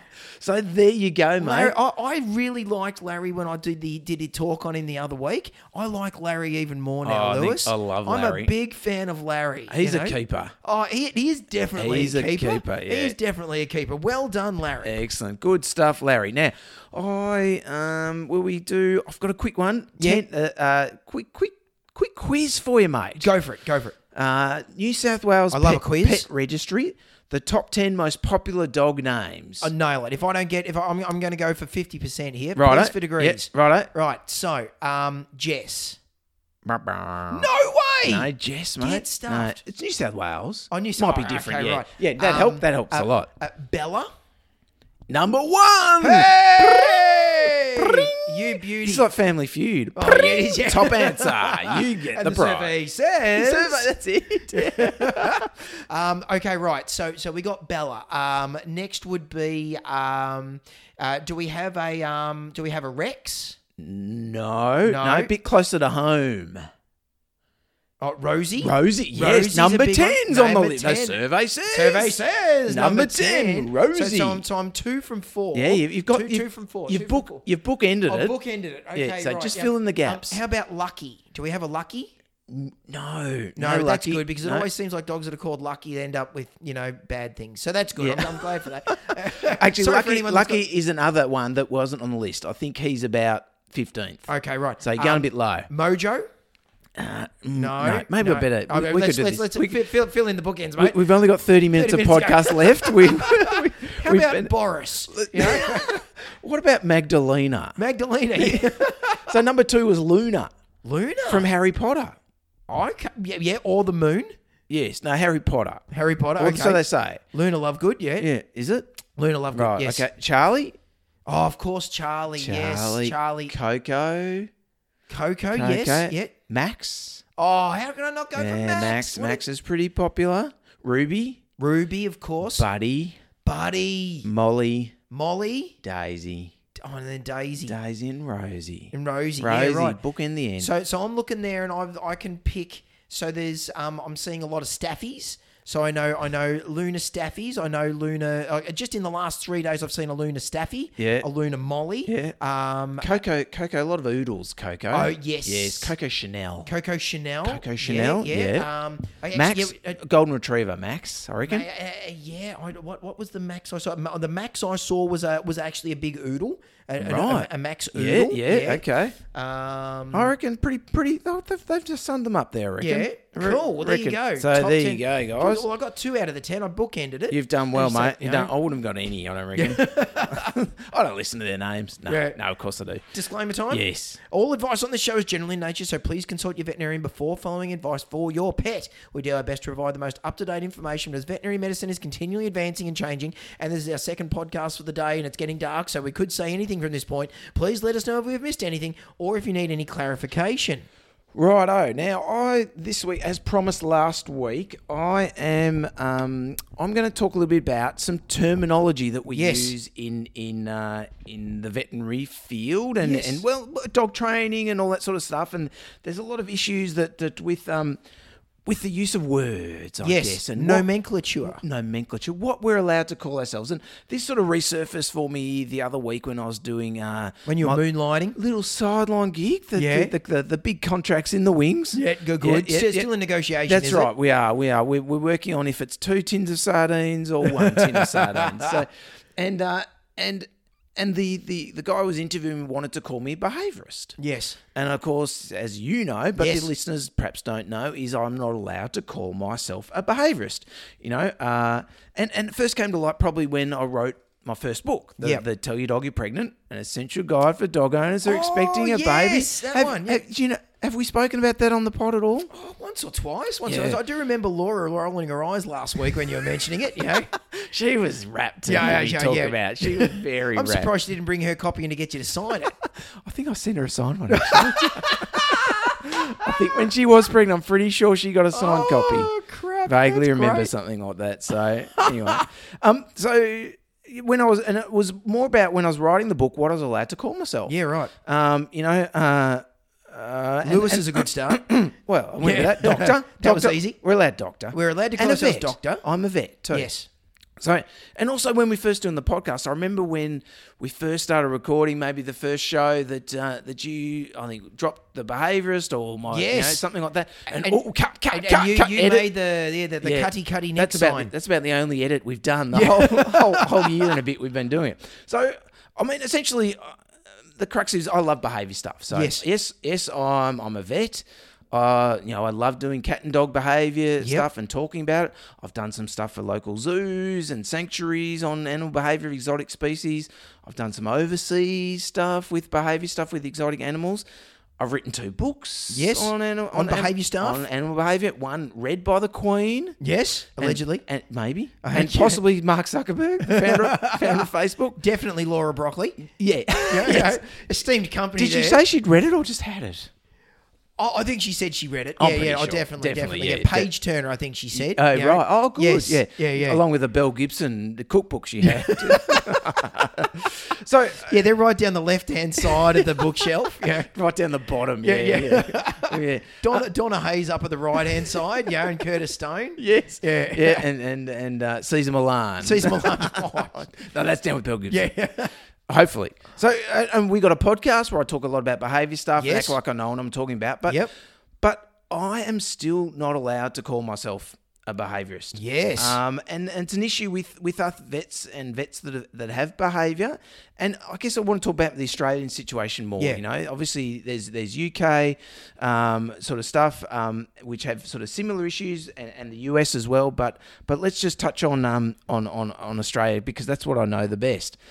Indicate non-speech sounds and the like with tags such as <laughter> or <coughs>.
So there you go, mate. Larry, I, I really liked Larry when I did the did a talk on him the other week. I like Larry even more now, Oh, I think- Lewis. I love I'm a Larry. big fan of Larry. you He's a know? keeper. Oh, he, he is definitely He's a a keeper. keeper, He yeah. is definitely a keeper. Well done, Larry. Excellent. Good stuff, Larry. Now, I um will we do I've got a quick one. Yeah. Ten, uh, uh quick quick quick quiz for you, mate. Go for it. Go for it. Uh New South Wales I love pet, a quiz. pet registry, the top 10 most popular dog names. I nail it. If I don't get, if I, I'm, I'm going to go for fifty percent here. Righto. Please for degrees. Yep, righto. Right. So, um, Jess. No. No way. No, Jess, mate. Get stuffed. No, it's New South Wales. Oh, New Might South- be oh, different. okay, yeah, right. yeah that Um, help. That helps a lot. Uh, Bella. Number one. Hey! You beauty. It's like Family Feud. Oh, yeah, it is, yeah. Top answer. You <laughs> get and the, the prize. survey says. <laughs> Survey, that's <laughs> it. Um, okay, right. So, so we got Bella. Um, next would be. Um, uh, do we have a? Um, do we have a Rex? no, no, No. a bit closer to home. Oh, Rosie. Rosie, yes, Rosie's a number big one. 10's on the Number list. No, 10. survey says. Survey says Number number, 10, 10, So, Rosie. so, I'm, so I'm two from four. Yeah, you, you've got two, you've, two from four. You've two from book, four. you've bookended Oh, it. bookended it. Okay, Yeah, so right, just yeah. fill in the gaps. Um, how about Lucky? Do we have a Lucky? no, No, no, that's lucky. good because it No. always seems like dogs that are called Lucky end up with you know bad things. So that's good. Yeah. I'm, I'm glad for that. <laughs> <laughs> Actually, Sorry for lucky, anyone that's lucky is another one that wasn't on the list. I think he's about fifteenth. got- okay, right. Um, So you're going a bit low. Mojo. no, mm, no, maybe no. I better- we- Okay, we could let's, do let's, this. let's We fi- fill, fill in the bookends, We, mate. we've only got thirty minutes 30 of minutes podcast <laughs> left. We, we <laughs> How we've about been- <laughs> Boris? You know? what about Magdalena? <laughs> Magdalena, So number two was Luna Luna from Harry Potter. Okay, yeah, yeah, or the Moon, Yes, no Harry Potter. Harry Potter. Or Okay. So they say. Luna Lovegood, yeah, Yeah, is it Luna Lovegood. right? yes. Okay, Charlie. Oh, of course, Charlie. Yes, Charlie. Coco. Coco. Okay. Yes. Yeah. Max. Oh, how can I not go for Yeah, Max? Max. What a- Max is pretty popular. Ruby. Ruby, of course. Buddy. Buddy, Molly. Molly, Daisy. oh, and then Daisy Daisy and Rosie. and Rosie. Rosie. Yeah, right. Book in the end. So, so I'm looking there, and I I can pick. So there's um I'm seeing a lot of staffies. So I know I know Luna staffies. I know Luna. Uh, just in the last three days, I've seen a Luna staffy. Yeah. A Luna Molly. Yeah. Um, Coco. Coco. A lot of oodles. Coco. Oh, yes. Yes. Coco Chanel. Coco Chanel. Coco Chanel, yeah. Um, I actually- Max. Yeah, uh, Golden Retriever. Max. I reckon. Uh, uh, yeah, I, what what was the max I saw? Ma- The max I saw was a was actually a big oodle, a, a- a- Right. a, max yeah, oodle. yeah. Okay. Um, I reckon pretty, pretty. oh, They've, they've just sunned them up there. I reckon. yeah, I re- cool. Well, there you reckon. go. So Top there 10. you go, Good. guys. Well, I got two out of the ten. I bookended it. You've done well, Just so mate. you You don't, know. I wouldn't have got any. I don't reckon. <laughs> I don't listen to their names. No, Yeah. no, of course I do. Disclaimer time. Yes. All advice on this show is general in nature, so please consult your veterinarian before following advice for your pet. We do our best to provide the most up to date information, but as veterinary medicine is continually advancing and changing, and this is our second podcast for the day, and it's getting dark, so we could say anything from this point. Please let us know if we've missed anything or if you need any clarification. Righto. Now, I this week, as promised last week, I am um, I'm going to talk a little bit about some terminology that we Yes. use in in uh, in the veterinary field and Yes. and well, dog training and all that sort of stuff. And there's a lot of issues that that with um with the use of words, I Yes. guess, and what- nomenclature. nomenclature, what we're allowed to call ourselves. And this sort of resurfaced for me the other week when I was doing uh, when you're my moonlighting. little sideline gig, the, Yeah. the, the, the, the big contracts in the wings. Yeah, go good. Still- still in negotiation, That's is it? right. We are. We are. We're, we're working on if it's two tins of sardines or one tin <laughs> of sardines. So, and uh, and and the, the the guy who was interviewing me wanted to call me a behaviourist. Yes. And of course, as you know, but Yes. the listeners perhaps don't know, is I'm not allowed to call myself a behaviourist. You know, uh, and and it first came to light probably when I wrote my first book, the, Yep. the "Tell Your Dog You're Pregnant," an essential guide for dog owners who are expecting Oh, a baby. yes, that have, one, yeah. have- do you know? Have we spoken about that on the pod at all? Oh, once or twice. Once or Yeah. twice. I do remember Laura rolling her eyes last week when you were mentioning it, you <laughs> know. She was wrapped. Yeah, yeah, Yeah, yeah, yeah, talk yeah. about. She was <laughs> very. I'm wrapped. surprised she didn't bring her copy in to get you to sign <laughs> it. I think I sent her a signed one. Actually. <laughs> I think when she was pregnant, I'm pretty sure she got a signed copy. Oh, crap, Vaguely that's remember great. something like that. So anyway, <laughs> um, so when I was, and it was more about when I was writing the book, what I was allowed to call myself. Yeah, right. Um, you know, uh, Uh, and- Lewis and- is a good <coughs> start. well, I went Yeah. with that. <laughs> Doctor. That doctor. was easy. We're allowed doctor. We're allowed to call And a ourselves vet. doctor. I'm a vet too. yes. So, and also when we first doing the podcast, I remember when we first started recording, maybe the first show that uh, that you, I think, dropped the behaviourist or my, you know, Yes. something like that. And, And- oh, cut, cut, And, cut, and you, cut, you edit. made the yeah, the, the Yeah. cutty cutty neck that's sign. About, that's about the only edit we've done the <laughs> whole, whole whole year and a bit we've been doing it. So, I mean, essentially, uh, the crux is I love behaviour stuff. So Yes. yes, yes, I'm I'm a vet. Uh, you know, I love doing cat and dog behaviour stuff and talking about it. I've done some stuff for local zoos and sanctuaries on animal behaviour of exotic species. I've done some overseas stuff with behaviour stuff with exotic animals. I've written two books Yes. on animal On behaviour stuff. on animal behaviour. One read by the Queen. yes, And- allegedly. and maybe, Uh, and yeah. possibly Mark Zuckerberg, founder, <laughs> of- founder of Facebook. Definitely Laura <laughs> Broccoli. <laughs> Yeah. Yeah, you Yes. know, esteemed company. Did you there. say she'd read it or just had it? I, I think she said she read it. I'm yeah, pretty yeah, oh, sure. definitely, Definitely, definitely. yeah, yeah. Page Turner, I think she said. Oh you know. right. Oh good. Yes. Yeah. yeah, yeah. Along with the Bell Gibson the cookbook she had. <laughs> so yeah, they're right down the left hand side of the bookshelf. Yeah. <laughs> right down the bottom. Yeah. Yeah, Yeah. Yeah. <laughs> Yeah. Donna, Donna Hayes up at the right hand side, yeah, and Curtis Stone. <laughs> Yes. Yeah. Yeah. <laughs> And and and uh, Caesar Milan. Caesar Milan. <laughs> Oh, No, that's down with Bell Gibson. yeah. Hopefully. So, uh, and we got a podcast where I talk a lot about behaviour stuff and Yes. act like I know what I'm talking about. But, Yep. but I am still not allowed to call myself a behaviourist. Yes. Um, and, and it's an issue with, with us vets and vets that, have- that have behaviour. And I guess I want to talk about the Australian situation more. Yeah. You know, obviously there's there's UK um, sort of stuff um, which have sort of similar issues and, and the US as well. But but let's just touch on um, on, on on Australia because that's what I know the best.